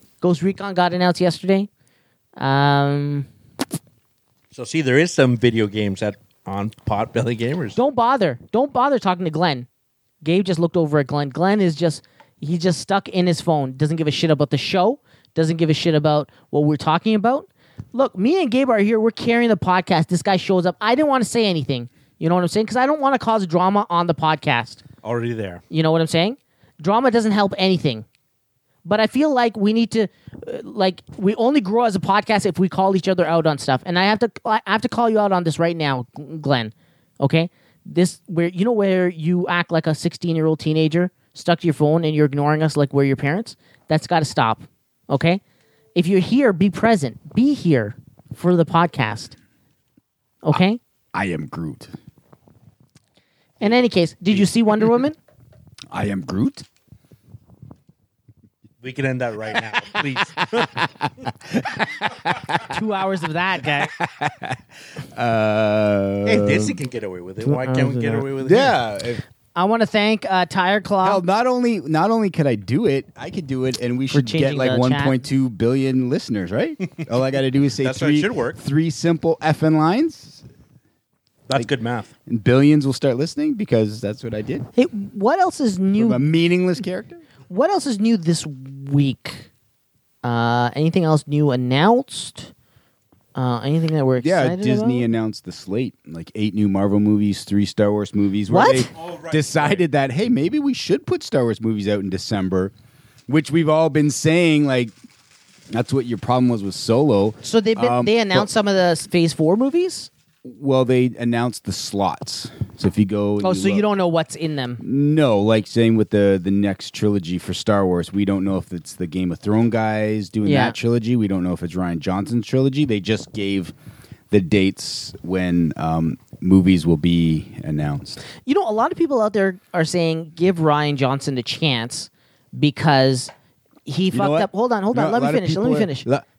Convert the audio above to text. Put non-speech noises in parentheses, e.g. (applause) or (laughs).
Ghost Recon got announced yesterday. Um, So, see, there is some video games at on Potbelly Gamers. Don't bother. Don't bother talking to Glenn. Gabe just looked over at Glenn. Glenn is just he's just stuck in his phone. Doesn't give a shit about the show. Doesn't give a shit about what we're talking about. Look, me and Gabe are here. We're carrying the podcast. This guy shows up. I didn't want to say anything. You know what I'm saying? Because I don't want to cause drama on the podcast. Already there. You know what I'm saying? Drama doesn't help anything. But I feel like we need to, uh, like, we only grow as a podcast if we call each other out on stuff. And I have to, I have to call you out on this right now, Glenn. Okay, this where you know where you act like a 16 year old teenager stuck to your phone and you're ignoring us like we're your parents. That's got to stop. Okay, If you're here, be present. Be here for the podcast. Okay? I am Groot. In any case, did you see Wonder Woman? I am Groot. We can end that right now, (laughs) please. Two hours of that, guy. Uh, hey, Disney can get away with it. Why can't we get away with it? yeah. if- I want to thank uh, Tire Claw. Um, hell, not only not only could I do it, I could do it, and we should get changing like the chat. 1.2 billion listeners, right? (laughs) All I got to do is say That's how it three, should work. three simple effing lines, That's good math. and billions will start listening because that's what I did. Hey, what else is I'm new? a meaningless character. What else is new this week? Uh, anything else new announced? Uh, anything that we're Yeah, excited Disney about? announced the slate, like eight new Marvel movies, three Star Wars movies. Where What? they decided that hey, maybe we should put Star Wars movies out in December, which we've all been saying like that's what your problem was with Solo. so they've been, Um, they announced some of the s- Phase Four movies. Well, they announced the slots. So if you go, and Oh, so you look- don't know what's in them. No, like same with the the next trilogy for Star Wars. We don't know if it's the Game of Thrones guys doing Yeah. that trilogy. We don't know if it's Ryan Johnson's trilogy. They just gave the dates when um, movies will be announced. You know, a lot of people out there are saying give Ryan Johnson a chance because he know fucked what? up. Hold on, hold You know, on. a Let me lot of finish. Let people me are- finish. lo-